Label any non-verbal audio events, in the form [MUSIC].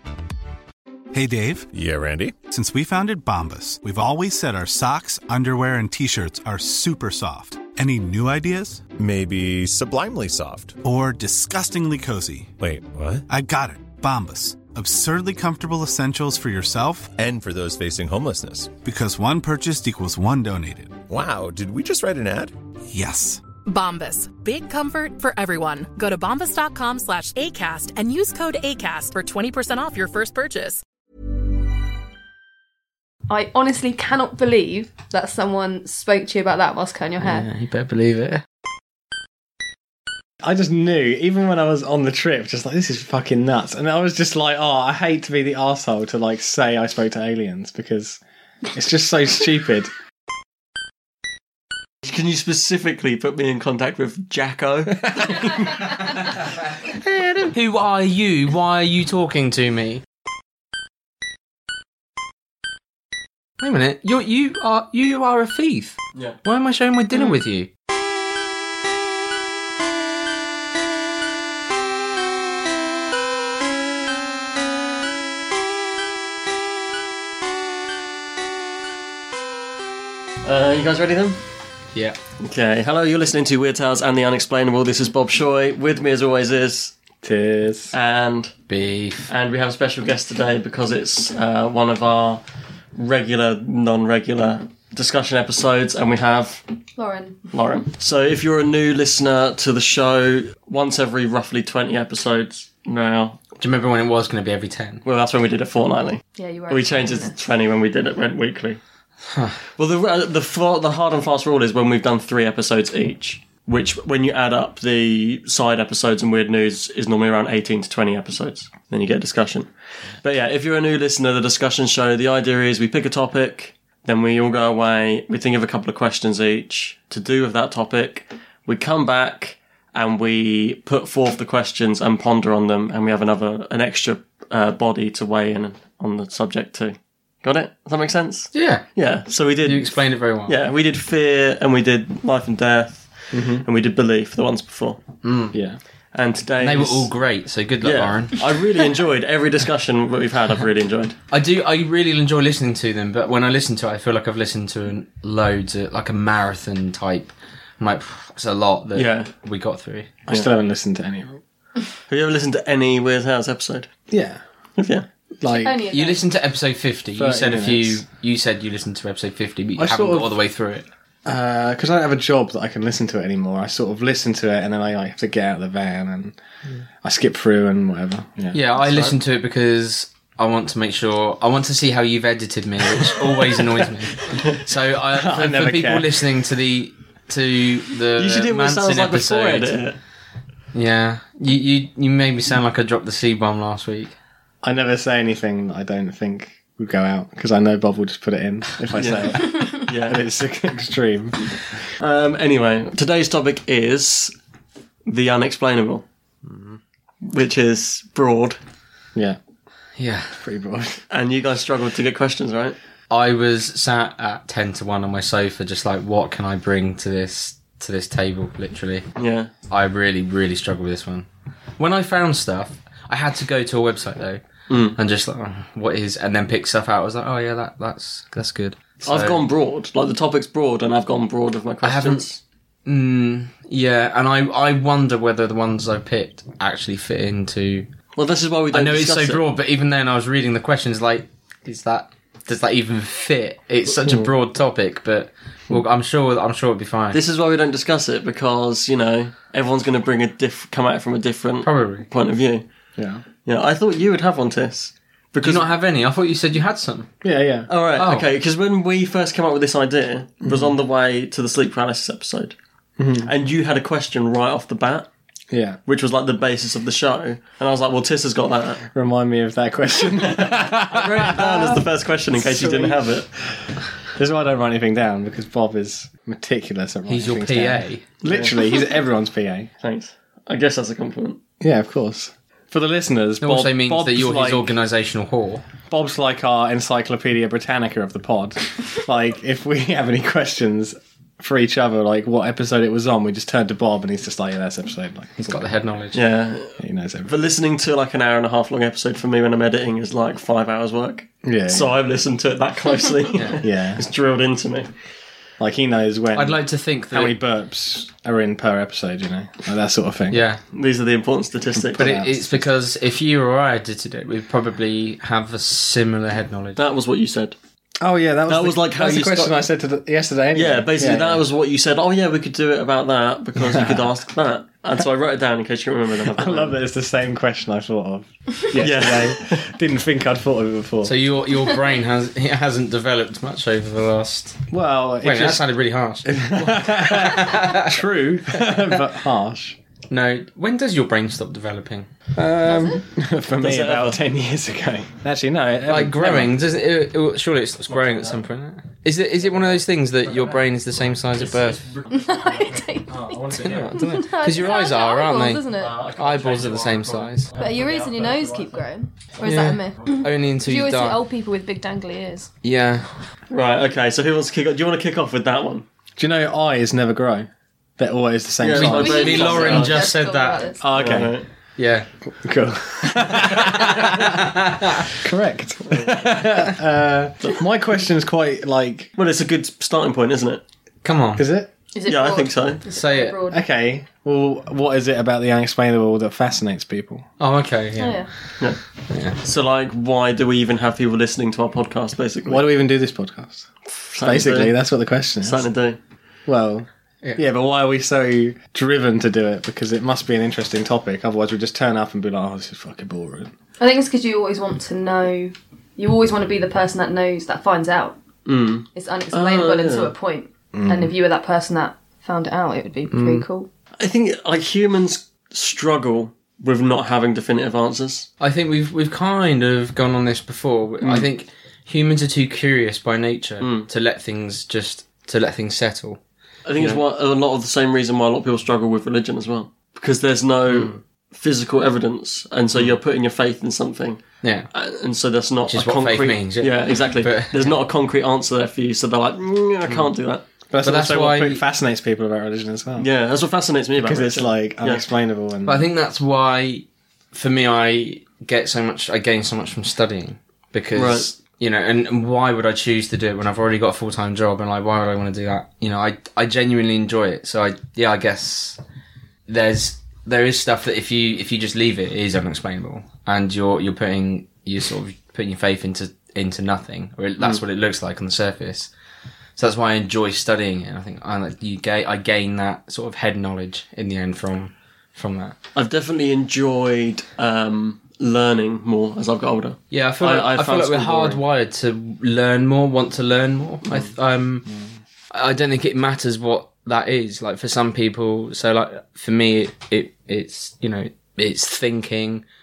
Hey, Dave. Yeah, Randy. Since we founded Bombus, we've always said our socks, underwear, and t shirts are super soft. Any new ideas? Maybe sublimely soft. Or disgustingly cozy. Wait, what? I got it. Bombus. Absurdly comfortable essentials for yourself And for those facing homelessness. because one purchased equals one donated. Wow, did we just write an ad? Yes. Bombas. Big comfort for everyone. Go to bombas.com slash ACAST and use code ACAST for 20% off your first purchase. I honestly cannot believe that someone spoke to you about that whilst cutting your hair. Yeah, you better believe it. I just knew, even when I was on the trip, just like this is fucking nuts, and I was just like, oh, I hate to be the asshole to like say I spoke to aliens because it's just [LAUGHS] so stupid. Can you specifically put me in contact with [LAUGHS] Jacko? Who are you? Why are you talking to me? Wait a minute. You you are you are a thief. yeah. Why am I sharing my dinner with you? Uh, you guys ready then? Yeah. Okay. Hello, you're listening to Weird Tales and the Unexplainable. This is Bob Shoy. With me, as always, is Tis. and Beef. and we have a special guest today because it's uh, one of our regular, non-regular discussion episodes, and we have Lauren. Lauren. So, if you're a new listener to the show, once every roughly 20 episodes now. Do you remember when it was going to be every ten? Well, that's when we did it fortnightly. Yeah, you are. We changed it to 20 when we did it went weekly. well, the uh, the fa- the hard and fast rule is when we've done three episodes each, which when you add up the side episodes and weird news is normally around 18 to 20 episodes. Then you get a discussion. But yeah, if you're a new listener, the discussion show, the idea is we pick a topic, then we all go away, we think of a couple of questions each to do with that topic, we come back and we put forth the questions and ponder on them, and we have another an extra uh, body to weigh in on the subject too. Got it? Does that make sense? Yeah. Yeah. So we did. You explained it very well. yeah, we did fear, and we did life and death, Mm-hmm. and we did belief, the ones before, Yeah. and today Mm. And they were is- all great, so good luck, Yeah, Lauren. I really enjoyed every discussion that we've had. I've really enjoyed. I do. I really enjoy listening to them, but when I listen to it, I feel like I've listened to an- loads, of, like a marathon type. I'm like, "Phew, it's a lot that Yeah. we got through. I still haven't listened to any of them. Have you ever listened to any Weird House episode? Yeah. Yeah. Like, Only You listened to episode fifty. You 30 said a few. minutes. You said you listened to episode fifty, but you I haven't sort got of- all the way through it. because uh, I don't have a job that I can listen to it anymore. I sort of listen to it and then I like, have to get out of the van and I skip through and whatever. Yeah. Yeah, I listened to it because I want to make sure. I want to see how you've edited me, which always annoys me. So I, for, for never people care. listening to the to the You should hear what it Manson sounds like before I episode, edit it. yeah, you, you you made me sound like I dropped the c bomb last week. I never say anything that I don't think would go out because I know Bob will just put it in if [LAUGHS] I say it. [LAUGHS] Yeah. And it's extreme. Um, anyway, today's topic is the unexplainable, which is broad, Yeah. Yeah, Pretty broad. and you guys struggled to get questions right. I was sat at ten to one on my sofa, just like, what can I bring to this to this table? Literally, Yeah, I really, really struggled with this one. When I found stuff, I had to go to a website though, Mm. and just like, oh, what is, and then pick stuff out. I was like, oh yeah, that that's that's good. I've So- gone broad. Like the topic's broad, and I've gone broad with my I haven't- questions. Mm, yeah, and I I wonder whether the ones I picked actually fit into. Well, this is why we don't. I know it's so discuss it. broad, but even then, I was reading the questions like, is that does that even fit? It's such a broad topic, but well, I'm sure I'm sure it'll be fine. Mm. This is why we don't discuss it because you know everyone's going to bring a diff, come at it from a different Probably. point of view. [LAUGHS] Yeah. Yeah, I thought you would have one, Tess. Do Because you not have any? I thought you said you had some. Yeah, yeah. all right, Oh. Mm-hmm. okay. Because when we first came up with this idea, it was on the way to the sleep paralysis episode, and you had a question right off the bat. Yeah. which was like the basis of the show. And I was like, well, Tiss has got [LAUGHS] that. Remind me of that question. I wrote it down as the first question in case you didn't have it. This is why I don't write anything down because Bob is meticulous at writing He's your things PA. down. Literally, he's everyone's PA. Thanks. I guess that's a compliment. Yeah, of course. For the listeners, It Bob, also means Bob's that you're like, his organisational whore. Bob's like our Encyclopedia Britannica of the [LAUGHS] pod. like, if we have any questions for each other, like what episode it was on, we just turn to Bob and he's just like, yeah, that's episode. Like, He's got the head knowledge. Yeah. he knows everything. But listening to like an hour and a half long episode for me when I'm editing is like five hours work. Yeah. So I've listened to it that closely. [LAUGHS] Yeah. It's drilled into me. Like, he knows when, I'd like to think that. how many burps are in per episode, you know? Like, that sort of thing. yeah, These are the important statistics. but it, it's because if you or I edited it, we'd probably have a similar head knowledge. that was what you said. Oh, yeah. That was, That the, was like how that's you the question start- I said to the, yesterday. anyway. Yeah, basically Yeah, that yeah. was what you said. Oh yeah, we could do it about that because you could ask that. And so I wrote it down in case you remember. That [LAUGHS] I love that it's the same question I thought of Yeah. [LAUGHS] yesterday. Didn't think I'd thought of it before. So your your brain has [LAUGHS] it hasn't developed much over the last. well, it's Wait, that just [LAUGHS] sounded really harsh. true, [LAUGHS] but harsh. no, when does your brain stop developing? Um, [LAUGHS] For me, about 10 years ago. Actually, no. it- Like growing? Does it, it, it- Surely it stops growing at some point. isn't it? Is it is it one of those things that your brain is the same size at birth? [LAUGHS] Because your eyes are, aren't they? Doesn't Uh, it? Eyeballs are the same size. But your ears and your nose keep growing. Or is Yeah. Oh, that a myth? Do Only [LAUGHS] until you you always see die. old people with big dangly ears? Yeah. Right. Okay. So who wants to kick off? Do you want to kick off with that one? Do you know eyes never grow? They're always the same Yeah, size. we- Me, Lauren just said that. Oh, okay, Yeah. [LAUGHS] cool. [LAUGHS] Correct. [LAUGHS] uh, my question is quite like, Well, it's a good starting point, isn't it? Come on. is it? Is it Yeah, I broad? think so. Say it. Broad. Okay, well, what is it about the unexplainable that fascinates people? Oh, okay. Oh, Yeah. yeah. So, like, why do we even have people listening to our podcast? Basically, Why do we even do this podcast? Something to Basically, do. that's what the question is. something to do. Well, yeah. Yeah. but why are we so driven to do it? Because it must be an interesting topic. Otherwise, we just turn up and be like, "Oh, this is fucking boring." I think it's because you always want to know. You always want to be the person that knows that finds out. Mm. It's unexplainable Oh, yeah. until a point. Mm. And if you were that person that found it out, it would be pretty cool. I think like humans struggle with not having definitive answers. I think we've we've kind of gone on this before. I think humans are too curious by nature to let things just to let things settle. I think it's why, a lot of the same reason why a lot of people struggle with religion as well, because there's no Hmm. physical evidence, and so you're putting your faith in something, Yeah. and and so that's not Hmm. Which a is what faith concrete. means, yeah. exactly. [LAUGHS] But- Hmm. there's not a concrete answer there for you, so they're like, "Mm, I can't do that. But that's, But that's also why- what fascinates people about religion as well. Yeah, that's what fascinates me about because it's religion. like unexplainable and But I think that's why, for me, I get so much. I gain so much from studying because Right. you know. And, and why would I choose to do it when I've already got a full time job? And like, why would I want to do that? You know, I I genuinely enjoy it. So I yeah, I guess there's there is stuff that if you if you just leave it, it is unexplainable, and you're you're putting you sort of putting your faith into into nothing, or it, that's what it looks like on the surface. So that's why I enjoy studying it. And I think I like you gain I gain that sort of head knowledge in the end from from that. I've definitely enjoyed um, learning more as I've got older. Yeah, I feel I- like, I I, feel found like we're school hardwired to learn more, want to learn more. I th- Mm. um, I don't think it matters what that is. Like for some people, so like for me, it, it it's you know it's thinking.